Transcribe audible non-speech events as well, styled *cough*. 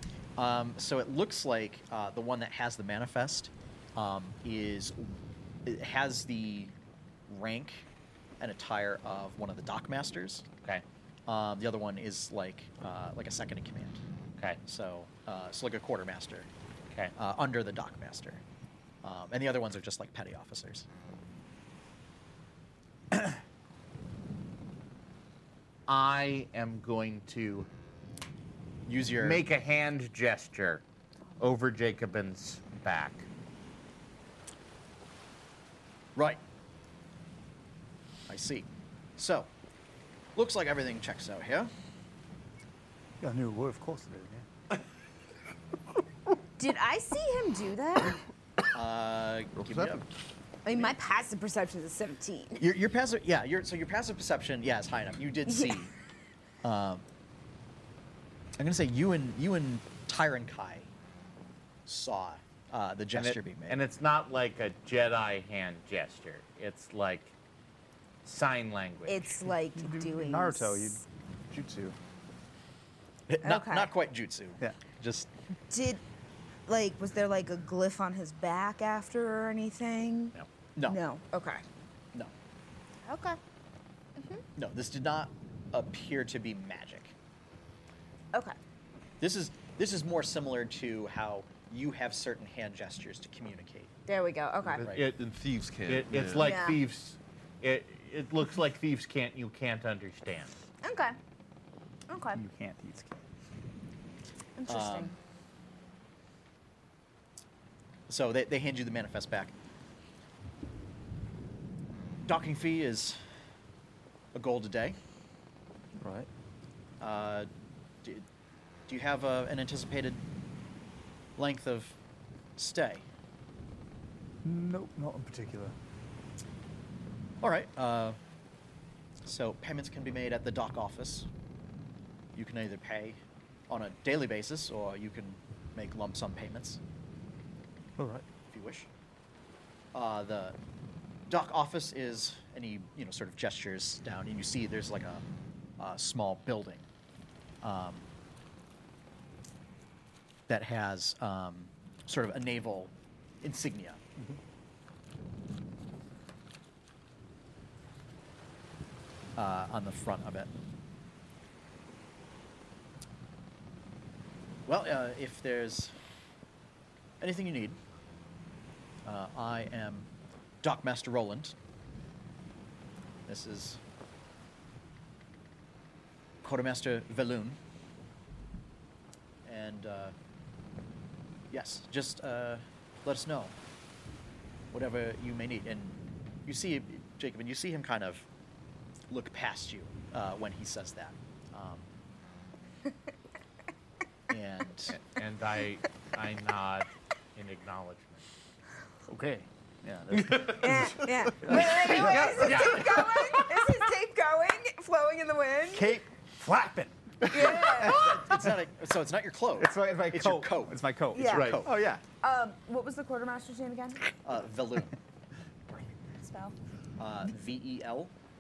Um, so it looks like uh, the one that has the manifest um, is it has the rank and attire of one of the dockmasters. Okay, Um, the other one is like uh, like a second in command. okay, So uh, so like a quartermaster okay. uh, under the dockmaster, um, and the other ones are just like petty officers. I am going to Use your make a hand gesture over Jacobin's back. Right. I see. So looks like everything checks out here. yeah, I knew it would. Of course it is. Yeah. Did I see him do that? Uh, give me a- I mean, my passive perception is 17. Your, your passive, yeah. Your so your passive perception, yeah, is high enough. You did see. Yeah. Um, I'm gonna say you and you and Tyron Kai saw uh, the And it- gesture being made. And it's not like a Jedi hand gesture. It's like sign language. It's like doing Naruto, you s- jutsu. not, okay. not quite jutsu. Yeah. Just Did like was there like a glyph on his back after or anything? no. no, no, No. Okay. no, Okay. no. This did not appear to be magic. Okay. This is this is more similar to how you have certain hand gestures to communicate. There we go. Okay. Right. It, and thieves can't. It, it's yeah. like Yeah. thieves. It it looks like thieves can't. You can't understand. Okay. Okay. You can't these kids. Interesting. Mm. Um, So they, they hand you the manifest back. Docking fee is a gold a day. Right. Uh, do, do you have uh an anticipated length of stay? Nope, not in particular. All right. Uh, so payments can be made at the dock office. You can either pay on a daily basis or you can make lump sum payments. All right. if you wish. Uh, the dock office is, and he you know sort of gestures down, and you see there's like a, a small building um, that has um, sort of a naval insignia. Mm-hmm. Uh, on the front of it. Well, uh, if there's anything you need, uh, I am Dockmaster Roland. This is Quartermaster Veloon. And uh, yes, just uh, let us know whatever you may need. And you see, Jacob, and you see him kind of look past you uh, when he says that. Um, and And I I nod in acknowledgement. Okay. *laughs* Yeah. that's- yeah, yeah. Wait, wait, wait, wait. Is this tape going? Is this tape going? Flowing in the wind? cape Flapping. Yeah. it's not a, so it's not your clothes. It's my, my *laughs* it's coat. your coat. It's my coat. Yeah. Your Right. coat. Oh yeah. Um, what was the quartermaster's name again? Uh, Velu. Spell. Uh, V E L.